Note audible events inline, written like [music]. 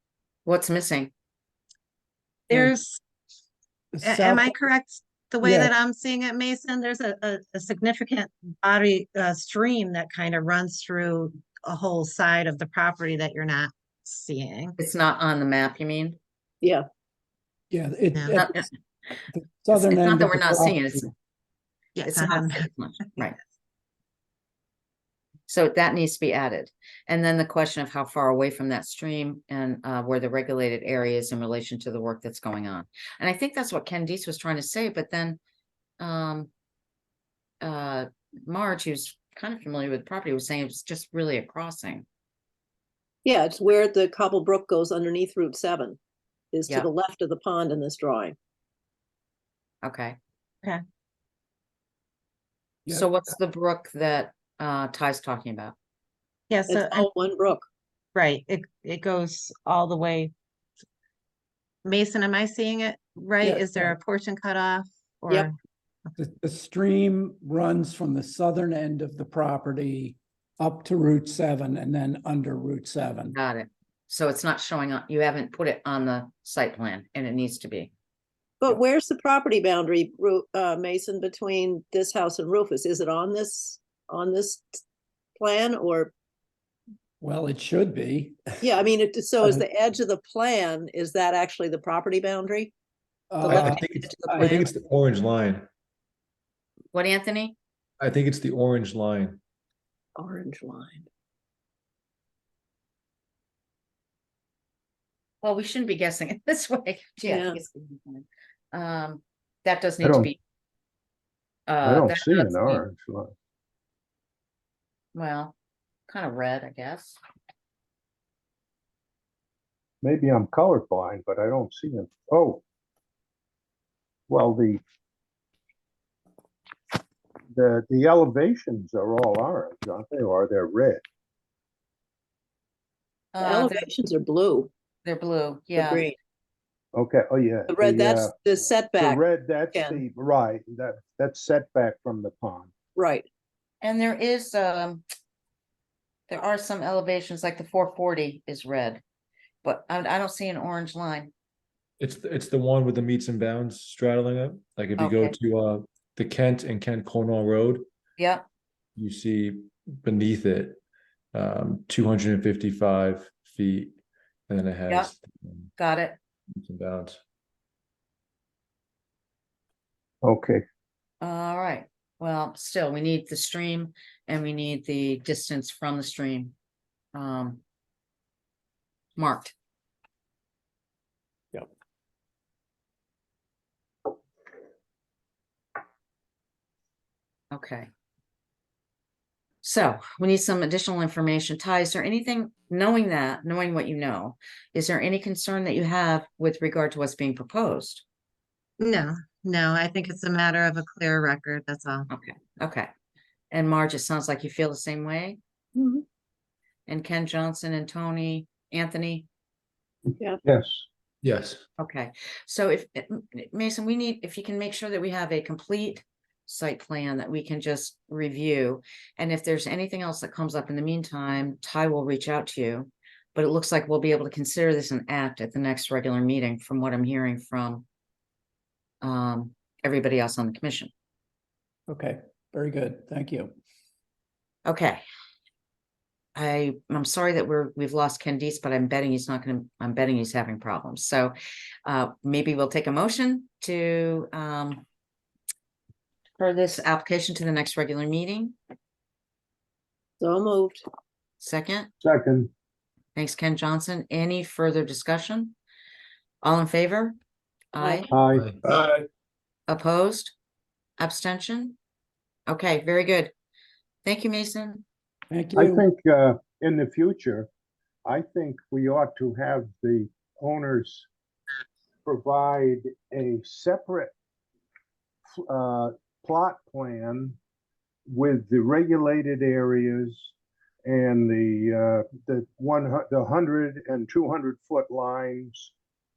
What's missing? Yeah. There's, a- am I correct? The way Yeah. that I'm seeing it, Mason, there's a, a, a significant body, uh, stream that kind of runs through a whole side of the property that you're not seeing. It's not on the map, you mean? Yeah, Yeah, it, Yeah. at Not- It's the Uh, it's southern end. not that of we're the not seeing it, it's, property. Yeah, it's it's on not, the- seeing much, right. So that needs to be added. And then the question of how far away from that stream and uh, where the regulated area is in relation to the work that's going on. And I think that's what Ken Dees was trying to say, but then um, uh, Marge, who's kind of familiar with the property, was saying it was just really a crossing. yeah, it's where the Cobble Brook goes underneath Route seven, is to Yeah. the left of the pond in this drawing. Okay. Okay. Yeah. So what's the brook that uh, Ty's talking about? yeah, It's so, I- all one brook. right, it, it goes all the way. Mason, am I seeing it right? Yeah, Is there a portion cut off? Yep. Or, The, the stream runs from the southern end of the property up to Route seven and then under Route seven. Got it. So it's not showing on, you haven't put it on the site plan and it needs to be. But where's the property boundary, Ru- uh, Mason, between this house and Rufus? Is it on this, on this t- plan or, Well, it should be. yeah, I mean, it, so is Uh, the edge of the plan, is that actually the property boundary? Uh, I- I left think edge it's- of the I plan. think it's the orange line. What, Anthony? I think it's the orange line. Orange line. Well, we shouldn't be guessing it [laughs] this way. Gee, I Yeah. think it's gonna be fine. Um, that does I need to don't- be. I uh, don't that see does an need- orange line. Well, kind of red, I guess. Maybe I'm colorblind, but I don't see them. Oh. Well, the the, the elevations are all orange, aren't they? Or they're red. The Uh, they're, elevations are blue, they're blue, or yeah. green. Okay, oh, yeah. The red, that's uh, the The setback, red, that's Ken. the, right, that, that's setback from the pond. right. And there is, um. There are some elevations, like the four forty is red, but I, I don't see an orange line. It's, th- it's the one with the meets and bounds straddling it. Like if you go Okay. to, uh, the Kent and Kent Cornwall Road, Yep, you see beneath it, um, two hundred and fifty-five feet. And then it has um, got it. meets and bounds. Okay, All right, well, still, we need the stream and we need the distance from the stream. Um. Marked. Yep. Okay. So we need some additional information. Ty, is there anything, knowing that, knowing what you know, is there any concern that you have with regard to what's being proposed? no, no, I think it's a matter of a clear record, that's all. Okay, okay. And Marge, it sounds like you feel the same way? Mm-hmm. Mhm. And Ken Johnson and Tony, Anthony? yes, Yes. Okay, so if, eh, m- eh, Mason, we need, if you can make sure that we have a complete site plan that we can just review. And if there's anything else that comes up in the meantime, Ty will reach out to you. But it looks like we'll be able to consider this an act at the next regular meeting from what I'm hearing from um, everybody else on the commission. Okay, very good. Thank you. Okay. I, I'm sorry that we're, we've lost Candice, but I'm betting he's not gonna, I'm betting he's having problems. So uh, maybe we'll take a motion to um for this application to the next regular meeting. So moved. Second, second, thanks Ken Johnson. Any further discussion? All in favor? Aye. Aye. I, Opposed? Abstention? Okay, very good. Thank you, Mason. Thank I you. think, uh, in the future, I think we ought to have the owners provide a separate uh, plot plan with the regulated areas and the, uh, the one, hu- the hundred and two hundred foot lines